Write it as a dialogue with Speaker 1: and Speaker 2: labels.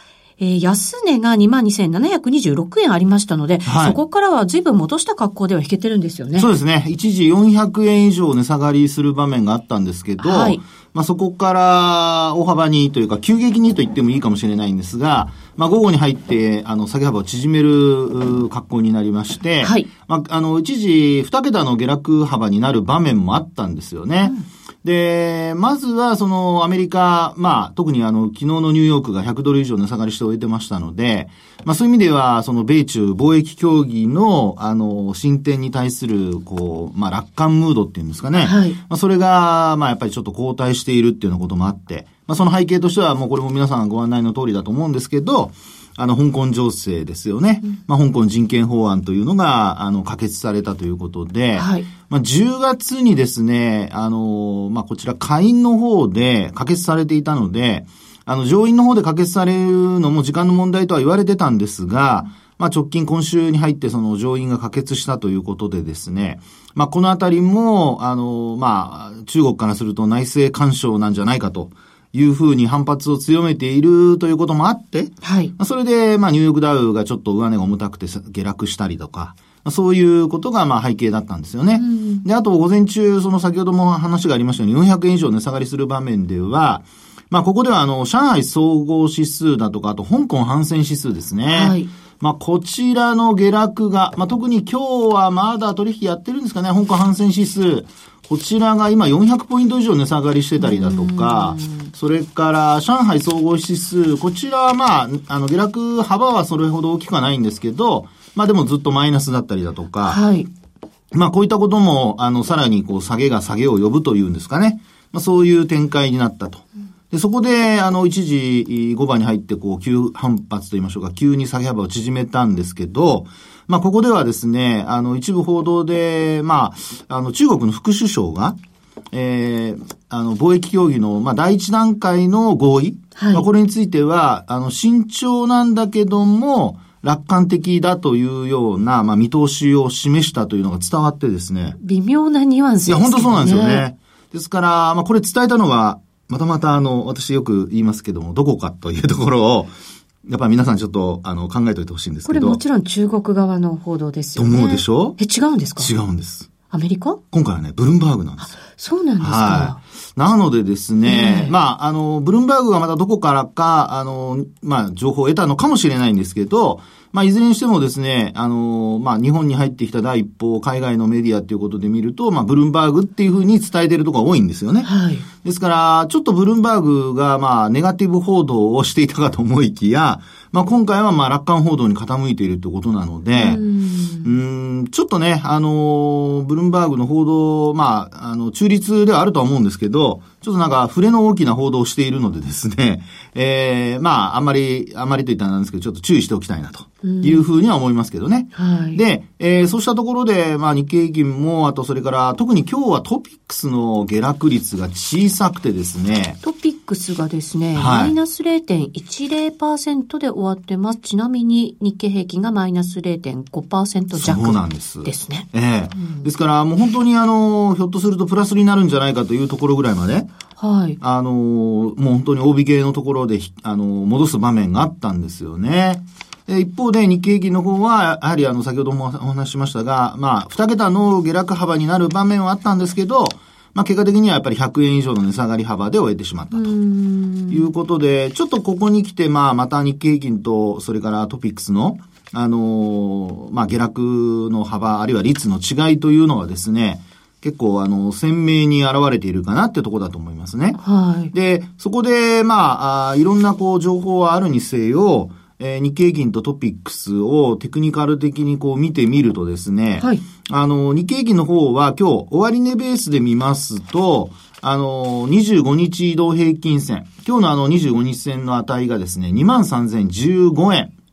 Speaker 1: えー、安値が22,726円ありましたので、はい、そこからは随分戻した格好では引けてるんですよね。
Speaker 2: そうですね。一時400円以上値下がりする場面があったんですけど、はい、まあそこから大幅にというか急激にと言ってもいいかもしれないんですが、まあ午後に入って、あの、下げ幅を縮める格好になりまして、はい。まあ、あの、一時二桁の下落幅になる場面もあったんですよね。うんで、まずはそのアメリカ、まあ特にあの昨日のニューヨークが100ドル以上値下がりして終えてましたので、まあそういう意味ではその米中貿易協議のあの進展に対するこう、まあ楽観ムードっていうんですかね。はい。まあそれがまあやっぱりちょっと後退しているっていうようなこともあって、まあその背景としてはもうこれも皆さんご案内の通りだと思うんですけど、あの、香港情勢ですよね。うん、まあ、香港人権法案というのが、あの、可決されたということで、はい、まあ、10月にですね、あの、まあ、こちら下院の方で可決されていたので、あの、上院の方で可決されるのも時間の問題とは言われてたんですが、まあ、直近今週に入ってその上院が可決したということでですね、まあ、このあたりも、あの、まあ、中国からすると内政干渉なんじゃないかと。いうふうに反発を強めているということもあって、はい。それで、まあ、ニューヨークダウがちょっと上値が重たくて下落したりとか、そういうことが、まあ、背景だったんですよね。で、あと、午前中、その先ほども話がありましたように、400円以上値下がりする場面では、まあ、ここでは、あの、上海総合指数だとか、あと、香港反戦指数ですね。はい。まあ、こちらの下落が、まあ、特に今日はまだ取引やってるんですかね、香港反戦指数。こちらが今400ポイント以上値下がりしてたりだとか、それから上海総合指数、こちらはまあ、あの下落幅はそれほど大きくはないんですけど、まあでもずっとマイナスだったりだとか、はい。まあこういったことも、あの、さらにこう下げが下げを呼ぶというんですかね。まあそういう展開になったと。で、そこで、あの、一時、5番に入って、こう、急反発と言いましょうか、急に下げ幅を縮めたんですけど、まあ、ここではですね、あの、一部報道で、まあ、あの、中国の副首相が、えー、あの、貿易協議の、まあ、第一段階の合意、はい、まあ、これについては、あの、慎重なんだけども、楽観的だというような、まあ、見通しを示したというのが伝わってですね。
Speaker 1: 微妙なニュアンスですね。いや、
Speaker 2: 本当そうなんですよね。ですから、まあ、これ伝えたのは、またまたあの、私よく言いますけども、どこかというところを、やっぱり皆さんちょっと、あの、考えておいてほしいんですけど。
Speaker 1: これもちろん中国側の報道ですよね。
Speaker 2: と思うでしょ
Speaker 1: え、違うんですか？
Speaker 2: 違うんです。
Speaker 1: アメリカ？
Speaker 2: 今回はね、ブルンバーグなんです。
Speaker 1: そうなんですか。はい。
Speaker 2: なのでですね、えー、まあ、あの、ブルンバーグがまたどこからか、あの、まあ、情報を得たのかもしれないんですけど、まあ、いずれにしてもですね、あの、まあ、日本に入ってきた第一報を海外のメディアっていうことで見ると、まあ、ブルンバーグっていうふうに伝えてるところが多いんですよね。はい。ですから、ちょっとブルンバーグが、まあ、ネガティブ報道をしていたかと思いきや、まあ、今回はまあ楽観報道に傾いているということなので、うん、ちょっとね、あの、ブルンバーグの報道、まあ、あの、中立ではあるとは思うんですけど、ちょっとなんか、触れの大きな報道をしているのでですね、え えー、まあ、あんまり、あんまりと言ったらなんですけど、ちょっと注意しておきたいなというふうには思いますけどね。はい、で、えー、そうしたところで、まあ、日経平均も、あとそれから、特に今日はトピックスの下落率が小さくてですね。
Speaker 1: トピックスがですね、はい、マイナス0.10%で終わってます。ちなみに日経平均がマイナス0.5%弱そうなんです。ですね。
Speaker 2: ええーうん、ですから、もう本当にあの、ひょっとするとプラスになるんじゃないかというところぐらいまで、はい。あの、もう本当に帯系のところで、あの、戻す場面があったんですよね。一方で日経平均の方は、やはりあの、先ほどもお話ししましたが、まあ、二桁の下落幅になる場面はあったんですけど、まあ、結果的にはやっぱり100円以上の値下がり幅で終えてしまったということで、ちょっとここに来て、まあ、また日経平均と、それからトピックスの、あのー、まあ、下落の幅、あるいは率の違いというのはですね、結構、あの、鮮明に現れているかなってとこだと思いますね。はい。で、そこで、まあ、あいろんな、こう、情報はあるにせよ、えー、日経平均とトピックスをテクニカル的にこう見てみるとですね、はい。あの、日経平均の方は今日、終値ベースで見ますと、あの、25日移動平均線。今日のあの25日線の値がですね、23,015円。